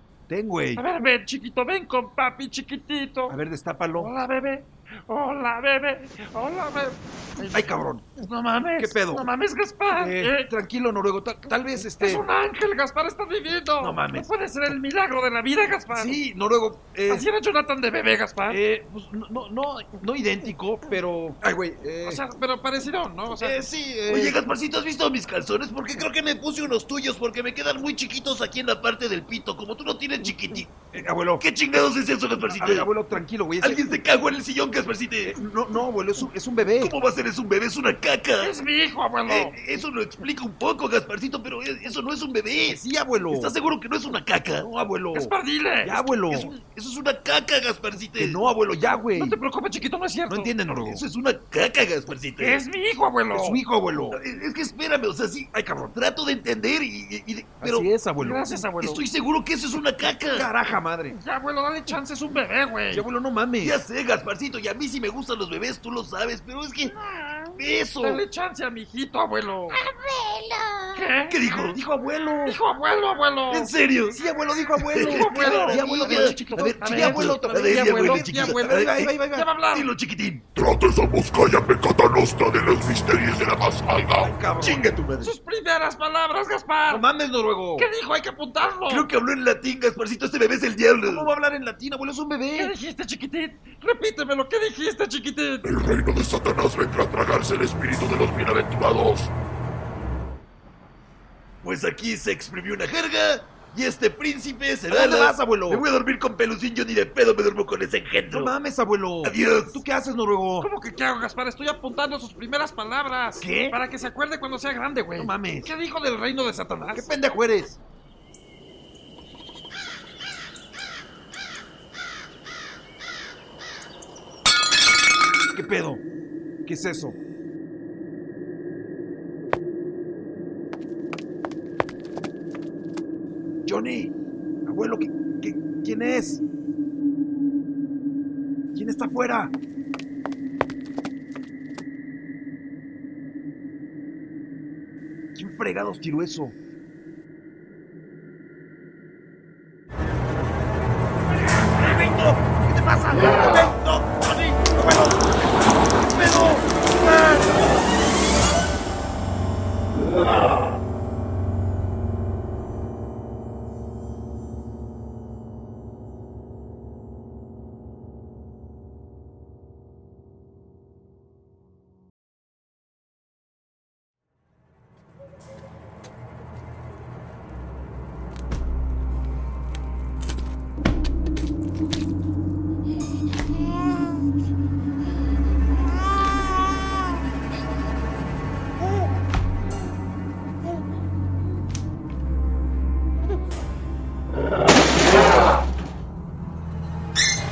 Ten, güey. A ver, ven, chiquito, ven con papi, chiquitito. A ver, destápalo. Hola, bebé. Hola, bebé. Hola, bebé. Ay, cabrón. No mames. ¿Qué pedo? No mames, Gaspar. Eh, Eh, tranquilo, Noruego. Tal, tal vez es este. un ángel, Gaspar, está viviendo. No mames. puede ser el milagro de la vida, Gaspar. Sí, Noruego. eh, Así era Jonathan de bebé, Gaspar. eh, pues, no, no, no, no idéntico, pero. Ay, güey. Eh, o sea, pero parecido, ¿no? O sea, eh, sí. eh, Oye, Gasparcito, ¿has visto mis calzones? Porque creo que me puse unos tuyos porque me quedan muy chiquitos aquí en la parte del pito, como tú no tienes chiquitito. eh, abuelo. ¿Qué chingados es eso, A Gasparcito? ver, abuelo, tranquilo, güey. es- Alguien se cagó en el sillón, Gasparcito. No, no, abuelo, es un, es un bebé. ¿Cómo va a ser? Es un bebé, es una caca. es mi hijo, abuelo. Eh, eso lo explica un poco, Gasparcito, pero eh, eso no es un bebé. Sí, abuelo. ¿Estás seguro que no es una caca? No, abuelo. Gaspar, dile. Ya, abuelo. Es un- eso es una caca, Gasparcito. Que no, abuelo, ya, güey. No te preocupes, chiquito, no es cierto. No entiende, Noruego. Eso es una caca, Gasparcito. Es mi hijo, abuelo. Es su hijo, abuelo. Eh, Es que espérame, o sea, sí. Ay, cabrón. Trato de entender y. y- y de- pero Así es, abuelo. Gracias, abuelo. estoy seguro que eso es una caca. Caraja madre. Ya, abuelo, dale chance, es un bebé, güey. Sí, abuelo, no mames. Ya sé, Gasparcito, y a mí sí me gustan los bebés, tú lo sabes, pero es que. Eso. Dale chance a mi hijito, abuelo. ¡Abuelo! ¿Qué ¿Qué? dijo? Dijo abuelo. Dijo abuelo, abuelo. ¿En serio? Sí, abuelo, dijo abuelo. Dijo abuelo. Sí, abuelo, A dijo ver, chiquito. a ver, A Sí, ver, abuelo, a otra ver, vez. ya, Sí, abuelo, abuelo, chiquito. ya, abuelo. A ver, ahí va, ahí va, ahí Ya va a va. hablar. Dilo, chiquitín. Trata esa moscaya pecatanosta de los misterios de la Ay, pasada. cabrón. Chinga tu madre. Sus primeras palabras, No Gaspar. mames, Noruego. ¿Qué dijo? Hay que apuntarlo. Creo que habló en latín, Gasparcito. Este bebé es el diablo. ¿Cómo va a hablar en latín, abuelo? Es un ¿Qué bebé. dijiste, chiquitín? Repítemelo, ¿qué dijiste, chiquitín? El reino de Satanás vendrá a tragarse el espíritu de los bienaventurados. Pues aquí se exprimió una jerga y este príncipe se ¿A da dónde la- vas, abuelo? Me voy a dormir con pelucín, yo ni de pedo me duermo con ese engendro. No mames, abuelo. Adiós. ¿Tú qué haces, Noruego? ¿Cómo que qué hago, Gaspar? Estoy apuntando sus primeras palabras. ¿Qué? Para que se acuerde cuando sea grande, güey. No mames. ¿Qué dijo del reino de ¿Qué Satanás? pendejo eres? ¿Qué pedo? ¿Qué es eso? Johnny, abuelo, ¿qué, qué- quién es? ¿Quién está afuera? ¿Quién fregados tiró eso? ¿Qué te pasa? ¡No, Tony! ¡Bueno! ¡Ah!